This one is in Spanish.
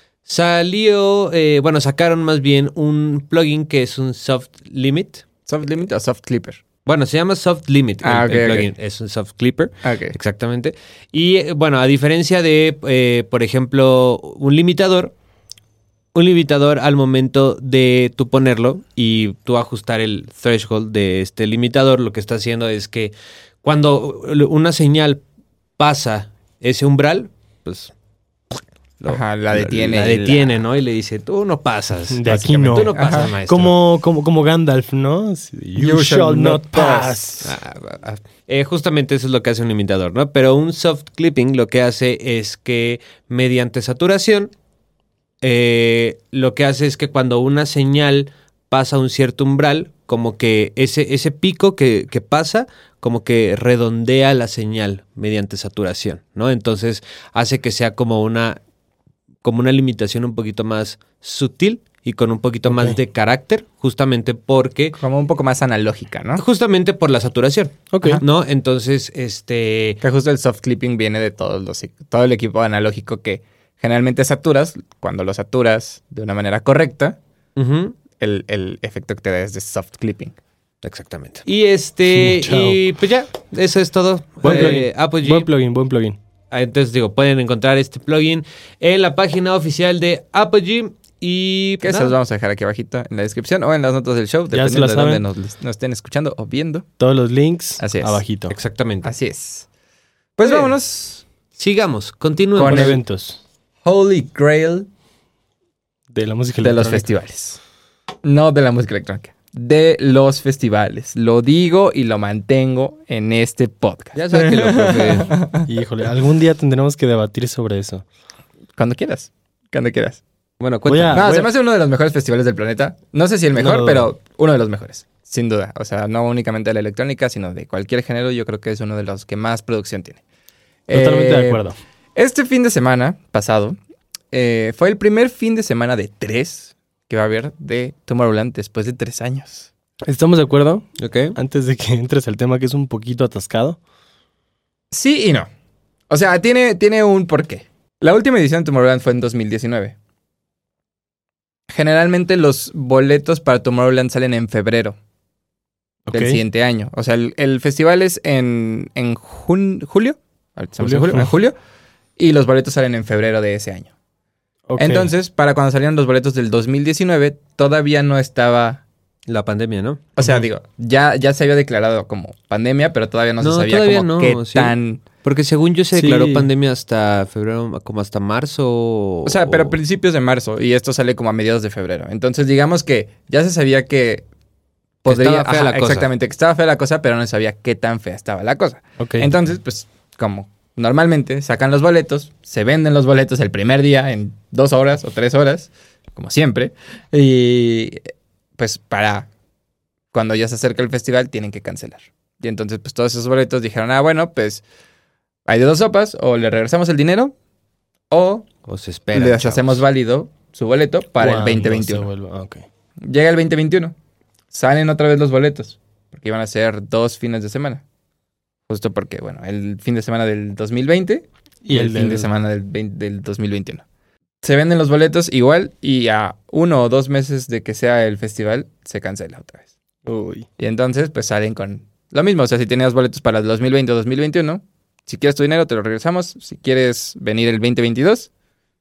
salió, eh, bueno, sacaron más bien un plugin que es un soft limit. Soft Limit o Soft Clipper. Bueno, se llama Soft Limit. el- Ah, el ok, ok. plugin. Es un soft clipper. Ok. Exactamente. Y eh, bueno, a diferencia de, eh, por ejemplo, un limitador, un limitador al momento de tú ponerlo y tú ajustar el threshold de este limitador, lo que está haciendo es que cuando una señal pasa ese umbral, pues... lo- Ajá, la lo- detiene La y la- detiene, ¿no? Y le dice, tú no Pues, pasas. De aquí no. Tú no pasas, Ajá. maestro. Como, como, como Gandalf, ¿no? You, shall not pass. Ah, ah, ah. Eh, justamente eso es lo que hace un limitador, ¿no? Pero un soft clipping lo que hace es que mediante saturación, eh, lo que hace es que cuando una señal pasa un cierto umbral, como que ese, ese pico que, que pasa, como que redondea la señal mediante saturación, ¿no? Entonces hace que sea como una, como una limitación un poquito más sutil y con un poquito más Ok. de carácter, justamente porque Como un poco más analógica, ¿no? Justamente por la saturación. Ok. ¿No? Entonces, este. Que justo el soft clipping viene de todos los, todo el equipo analógico que generalmente saturas. Cuando lo saturas de una manera correcta, ujú, el, el efecto que te da es de soft clipping. Exactamente. Y este. Chao. Y pues ya, eso es todo. Buen Eh, plugin. ah, pues, Apogee. Buen plugin, buen plugin. Ah, Entonces, digo, pueden encontrar este plugin en la página oficial de Apogee. Y. Que pues, se los nada. vamos a dejar aquí abajito en la descripción o en las notas del show, Ya se dependiendo la de dónde saben. nos, nos estén escuchando o viendo. Todos los links Así es. abajito. Exactamente. Así es. Pues Muy bien. vámonos. Sigamos, Con, continuemos. Con el- eventos Holy Grail de la música de los electrónica. festivales. No de la música electrónica. De los festivales. Lo digo y lo mantengo en este podcast. Ya sabes que lo profe. Híjole, algún día tendremos que debatir sobre eso. Cuando quieras. Cuando quieras. Bueno, Voy cuéntame. a- No, se bueno. me hace uno de los mejores festivales del planeta. No sé si el mejor, No. pero uno de los mejores, sin duda. O sea, no únicamente de la electrónica, sino de cualquier género. Yo creo que es uno de los que más producción tiene. Totalmente Eh, de acuerdo. Este fin de semana pasado eh, fue el primer fin de semana de tres que va a haber de Tomorrowland después de tres años. ¿Estamos de acuerdo? Ok. Antes de que entres al tema que es un poquito atascado. Sí y no. O sea, tiene, tiene un porqué. La última edición de Tomorrowland fue en 2019. Generalmente los boletos para Tomorrowland salen en febrero Ok. del siguiente año. O sea, el, el festival es en, en jun- julio. Ahorita estamos en Julio. julio, en julio. Y los boletos salen en febrero de ese año. Ok. Entonces, para cuando salieron los boletos del 2019, todavía no estaba. La pandemia, ¿no? O sea, digo, ya, ya se había declarado como pandemia, pero todavía no, No, se sabía todavía como no, qué sí. tan. Porque según yo se Sí. declaró pandemia hasta febrero, como hasta marzo. O sea, Oh. pero principios de marzo y esto sale como a mediados de febrero. Entonces, digamos que ya se sabía que podría. estaba fea la cosa. Exactamente, que estaba fea la cosa, pero no se sabía qué tan fea estaba la cosa. Ok. Entonces, pues, como normalmente sacan los boletos, se venden los boletos el primer día en dos horas o tres horas, como siempre. Y pues para cuando ya se acerca el festival, tienen que cancelar. Y entonces, pues todos esos boletos dijeron, ah, bueno, pues hay de dos sopas, o le regresamos el dinero, o O se espera. les chavos. hacemos válido su boleto para Cuando el se 2021. vuelva- ok. Llega el 2021, salen otra vez los boletos, porque iban a ser dos fines de semana. Justo porque, bueno, el fin de semana del 2020 y, el, fin del- de semana del, 20 del 2021. Se venden los boletos igual y a uno o dos meses de que sea el festival se cancela otra vez. Uy. Y entonces pues salen con lo mismo. O sea, si tenías boletos para el 2020 o 2021, si quieres tu dinero te lo regresamos. Si quieres venir el 2022,